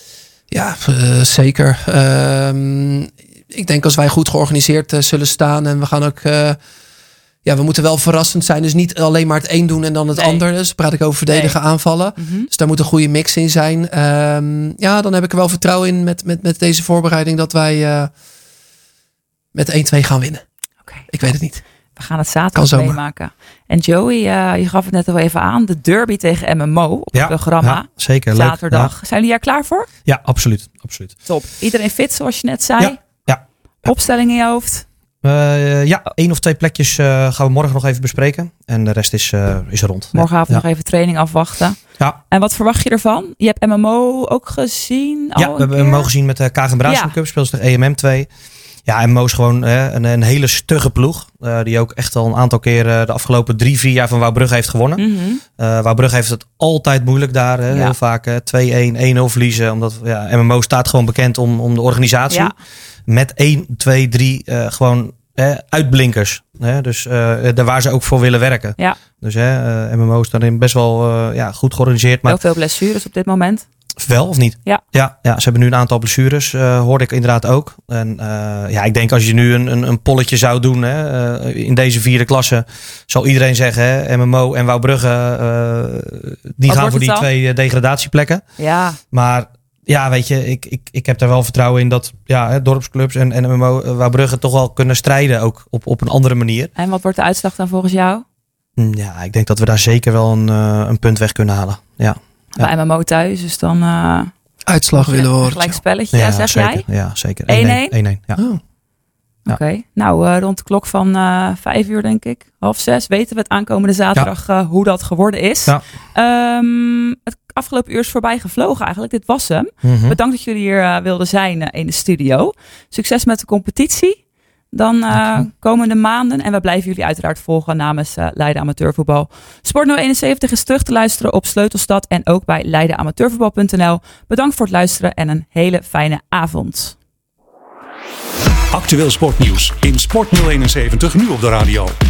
ja zeker. Ehm, ik denk als wij goed georganiseerd zullen staan en we gaan ook. Ja, we moeten wel verrassend zijn. Dus niet alleen maar het een doen en dan het Nee. ander. Dus praat ik over verdedigen, aanvallen. Mhm. Dus daar moet een goede mix in zijn. Ehm, ja, dan heb ik er wel vertrouwen in met, met, met deze voorbereiding dat wij eh, met 1-2 gaan winnen. Oké. Ik weet het niet. We gaan het zaterdag meemaken. En Joey, eh, je gaf het net al even aan. De derby tegen MMO op het programma. ja, zeker. Leuk. Zaterdag. Zijn jullie er klaar voor? Ja, ja, absoluut. absoluut. Top. Iedereen fit, zoals je net zei. Ja, ja. Opstelling in je hoofd. Eh, ja, één of twee plekjes eh, gaan we morgen nog even bespreken. En de rest is, eh, is rond. Morgenavond ja. nog even training afwachten. Ja. En wat verwacht je ervan? Je hebt MMO ook gezien? Ja, we hebben keer? hem mogen zien met de Kagen Braasel Ja. Cup. Speelt tegen EMM 2. Ja, MMO is gewoon hè, een, een hele stugge ploeg. die ook echt al een aantal keren de afgelopen drie, vier jaar van Wouwbrugge heeft gewonnen. Eh Wouwbrugge heeft het altijd moeilijk daar. Hè, Ja. Heel vaak eh, 2-1, 1-0 verliezen. Omdat ja, MMO staat gewoon bekend om, om de organisatie. Ja. Met 1, 2, 3 eh, gewoon hè, uitblinkers. Hè, dus eh, daar waar ze ook voor willen werken. Ja. Dus hè, eh, MMO is daarin best wel eh, ja, goed georganiseerd. Maar Heel veel blessures op dit moment. wel of niet? Ja. Ja, ja, ze hebben nu een aantal blessures, eh, hoorde ik inderdaad ook. En ja, ik denk als je nu een, een, een polletje zou doen hè, in deze vierde klasse, zal iedereen zeggen, hè, MMO en Wouwbrugge, die Wat gaan voor die dan? twee degradatieplekken. Ja, Maar ja, weet je, ik, ik, ik heb daar wel vertrouwen in dat ja, hè, dorpsclubs en, en MMO eh, Wouwbrugge toch wel kunnen strijden, ook op, op een andere manier. en wat wordt de uitslag dan volgens jou? Hm, Ja, ik denk dat we daar zeker wel een, eh, een punt weg kunnen halen. Ja, Ja. Bij MMO thuis, dus dan eh Uitslag willen horen. gelijk spelletje, ja zeg zeker. jij? Ja, zeker. 1-1? 1-1, ja. Oh. Oké, nou eh, rond de klok van eh vijf uur denk ik, half zes, weten we het aankomende zaterdag eh, hoe dat geworden is. Ja. Ehm, het afgelopen uur is voorbij gevlogen eigenlijk, dit was hem. Mhm. Bedankt dat jullie hier wilden zijn in de studio. Succes met de competitie. Dan komende maanden. En we blijven jullie uiteraard volgen namens Leiden Amateurvoetbal. Sport 071 is terug te luisteren op Sleutelstad en ook bij leidenamateurvoetbal.nl. Bedankt voor het luisteren en een hele fijne avond. Actueel sportnieuws in Sport 071 nu op de radio.